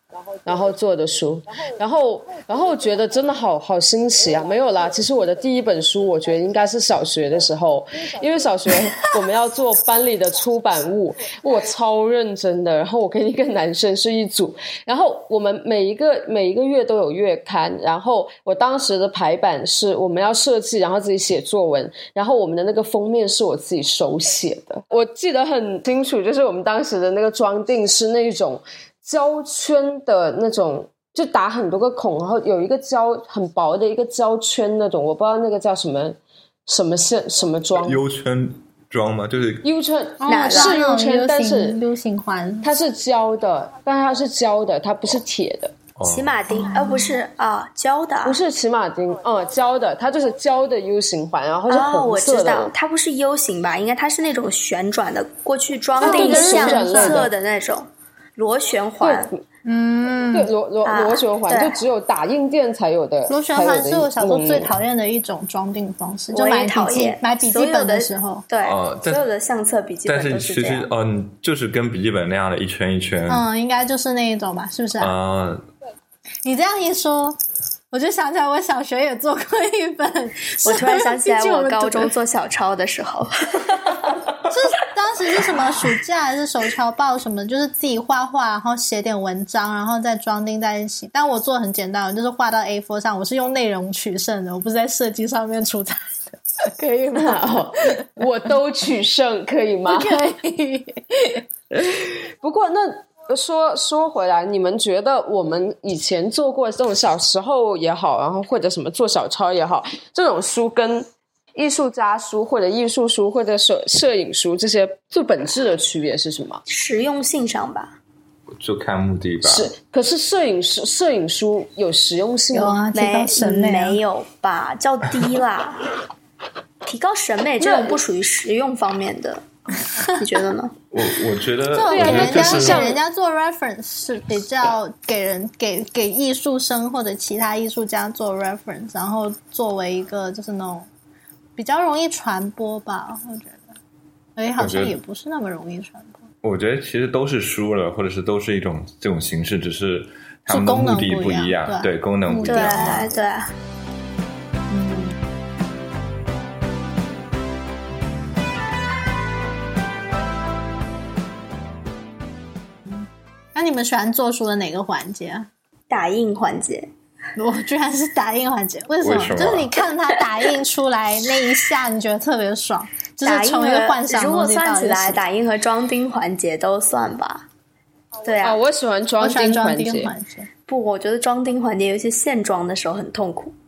然后做的书，然后然后觉得真的好好新奇啊！没有啦，其实我的第一本书，我觉得应该是小学的时候，因为小学我们要做班里的出版物，我超认真的。然后我跟一个男生是一组，然后我们每一个每一个月都有月刊，然后我当时的排版是我们要设计，然后自己写作文，然后我们的那个封面是我自己手写的，我记得很清楚，就是我们当时的那个装订是那种。胶圈的那种，就打很多个孔，然后有一个胶很薄的一个胶圈那种，我不知道那个叫什么什么线什么装。U 圈装吗？就是 U 圈，是 U 圈，但是 U 型环，它是胶的，但它是胶的，它不是铁的。骑马丁，而不是啊，胶的，不是骑马丁，嗯，胶的，它就是胶的 U 型环，然后是红色的。我知道，它不是 U 型吧？应该它是那种旋转的，过去装订相册的那种。螺旋环，嗯，对，螺螺螺旋环就只有打印店才有的。螺旋环是我小时候最讨厌的一种装订方式，就买笔记买笔记本的时候，对，所有的相册笔记本但是其实，嗯，就是跟笔记本那样的一圈一圈，嗯，应该就是那一种吧，是不是啊？你这样一说，我就想起来，我小学也做过一本。我突然想起来，我高中做小抄的时候。是当时是什么暑假还是手抄报什么？就是自己画画，然后写点文章，然后再装订在一起。但我做的很简单，就是画到 A4 上。我是用内容取胜的，我不是在设计上面出彩的，可以吗？我都取胜，可以吗？可以。不过那说说回来，你们觉得我们以前做过这种小时候也好，然后或者什么做小抄也好，这种书跟。艺术家书或者艺术书或者摄摄影书这些最本质的区别是什么？实用性上吧，就看目的吧。是，可是摄影书摄影书有实用性吗？没没有吧？较低啦。提高审美这种不属于实用方面的，你觉得呢？我我觉得，对人家给人家做 reference 是比较给人给给艺术生或者其他艺术家做 reference，然后作为一个就是那种。比较容易传播吧，我觉得，哎，好像也不是那么容易传播。我觉得其实都是书了，或者是都是一种这种形式，只是它们的目的不一样，对功能不一样，对对。那你们喜欢做书的哪个环节？打印环节。我居然是打印环节，为什么？就是你看它打印出来那一下，你觉得特别爽。就是从一个幻想如果算起来，打印和装订环节都算吧。对啊，我喜欢装订环节。不，我觉得装订环节尤其现装的时候很痛苦。